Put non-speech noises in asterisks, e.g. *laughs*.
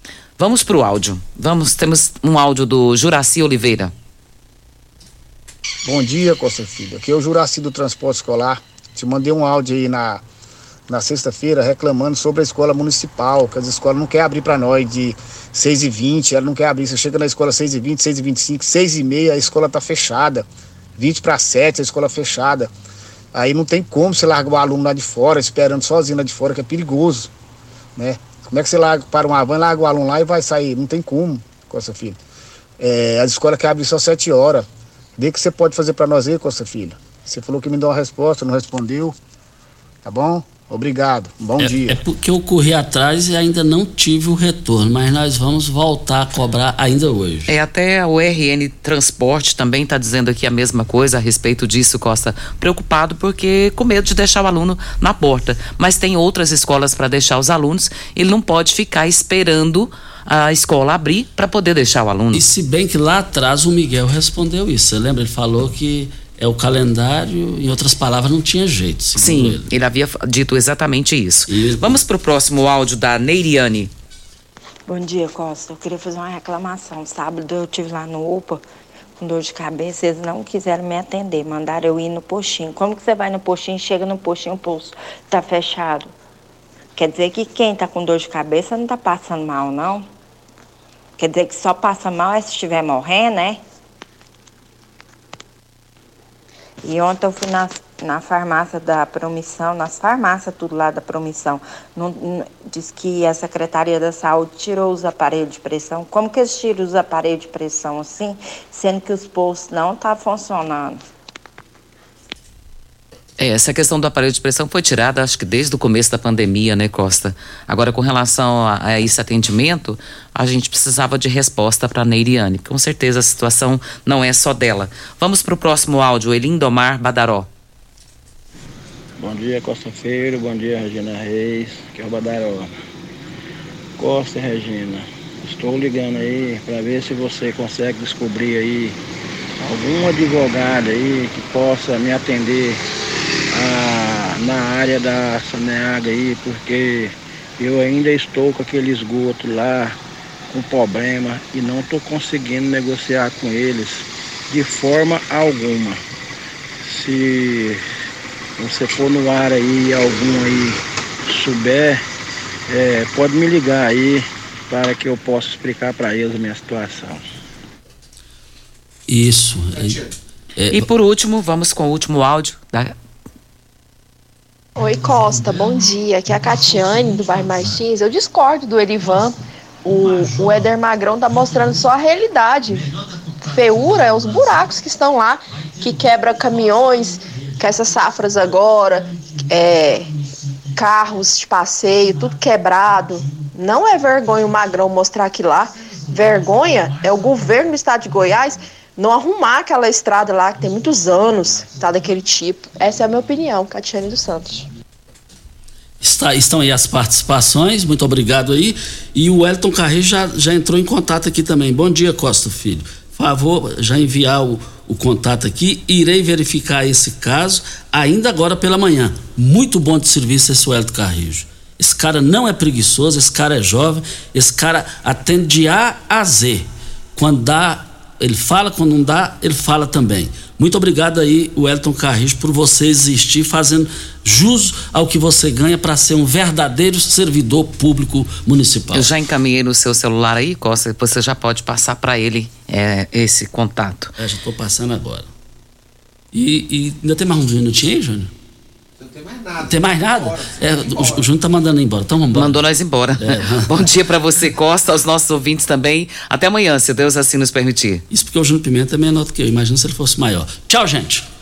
Vamos para o áudio. Vamos, temos um áudio do Juraci Oliveira. Bom dia, Costa Filho. Aqui é o Juraci do Transporte Escolar. Te mandei um áudio aí na, na sexta-feira reclamando sobre a escola municipal, que as escolas não querem abrir para nós de 6 e 20 ela não quer abrir. Você chega na escola 6 e 20 6 e 25 6 e meia, a escola tá fechada. 20 para 7 a escola fechada. Aí não tem como você largar o aluno lá de fora, esperando sozinho lá de fora, que é perigoso, né? Como é que você larga para uma van, larga o aluno lá e vai sair? Não tem como, Costa Filho. É, as escolas querem abrir só 7 horas. Vê o que você pode fazer para nós aí, Costa Filho. Você falou que me deu uma resposta, não respondeu. Tá bom? Obrigado. Bom é, dia. É porque eu corri atrás e ainda não tive o retorno, mas nós vamos voltar a cobrar ainda hoje. É, até o RN Transporte também está dizendo aqui a mesma coisa a respeito disso, Costa. Preocupado porque com medo de deixar o aluno na porta. Mas tem outras escolas para deixar os alunos, ele não pode ficar esperando a escola abrir para poder deixar o aluno. E se bem que lá atrás o Miguel respondeu isso. Você lembra? Ele falou que é o calendário, em outras palavras, não tinha jeito. Sim, ele. ele. havia dito exatamente isso. E... Vamos para o próximo áudio da Neiriane. Bom dia, Costa. Eu queria fazer uma reclamação. Sábado eu tive lá no UPA com dor de cabeça, eles não quiseram me atender, mandaram eu ir no postinho. Como que você vai no postinho, chega no postinho, o posto tá fechado? Quer dizer que quem tá com dor de cabeça não tá passando mal, não? Quer dizer que só passa mal é se estiver morrendo, né? E ontem eu fui na, na farmácia da Promissão, nas farmácias tudo lá da Promissão. Não, não, diz que a Secretaria da Saúde tirou os aparelhos de pressão. Como que eles tiram os aparelhos de pressão assim, sendo que os postos não estão tá funcionando? É, essa questão do aparelho de pressão foi tirada, acho que desde o começo da pandemia, né, Costa? Agora, com relação a, a esse atendimento, a gente precisava de resposta para a Neiriane. Com certeza a situação não é só dela. Vamos para o próximo áudio, Elindomar Badaró. Bom dia, Costa Feiro. Bom dia, Regina Reis. Que é o Badaró. Costa Regina, estou ligando aí para ver se você consegue descobrir aí algum advogado aí que possa me atender ah, na área da Saneaga aí, porque eu ainda estou com aquele esgoto lá com problema e não estou conseguindo negociar com eles de forma alguma. Se você for no ar aí algum aí souber, é, pode me ligar aí para que eu possa explicar para eles a minha situação. Isso. É, é, E por último, vamos com o último áudio da Oi Costa, bom dia. Aqui é a Catiane do bairro Martins. Eu discordo do Erivan. O, o Éder Magrão tá mostrando só a realidade. Feura é os buracos que estão lá, que quebra caminhões, que essas safras agora, é, carros de passeio, tudo quebrado. Não é vergonha o Magrão mostrar aqui lá. Vergonha é o governo do estado de Goiás não arrumar aquela estrada lá que tem muitos anos, tá daquele tipo. Essa é a minha opinião, Catiane dos Santos. Está, estão aí as participações, muito obrigado aí. E o Elton Carreiro já, já entrou em contato aqui também. Bom dia, Costa Filho. Favor, já enviar o, o contato aqui. Irei verificar esse caso ainda agora pela manhã. Muito bom de serviço esse Elton Carrejo. Esse cara não é preguiçoso, esse cara é jovem, esse cara atende de A a Z. Quando dá, ele fala, quando não dá, ele fala também. Muito obrigado aí, o Elton Carrijo, por você existir fazendo jus ao que você ganha para ser um verdadeiro servidor público municipal. Eu já encaminhei no seu celular aí, Costa, você já pode passar para ele é, esse contato. É, já estou passando agora. E, e, ainda tem mais um minutinho aí, Júnior? Não tem mais nada. Tem mais nada? É, o, o Júnior tá mandando embora. Então vamos embora. Mandou nós embora. É. *laughs* Bom dia para você, Costa, aos nossos ouvintes também. Até amanhã, se Deus assim nos permitir. Isso porque o Júnior Pimenta é menor do que eu. Imagina se ele fosse maior. Tchau, gente.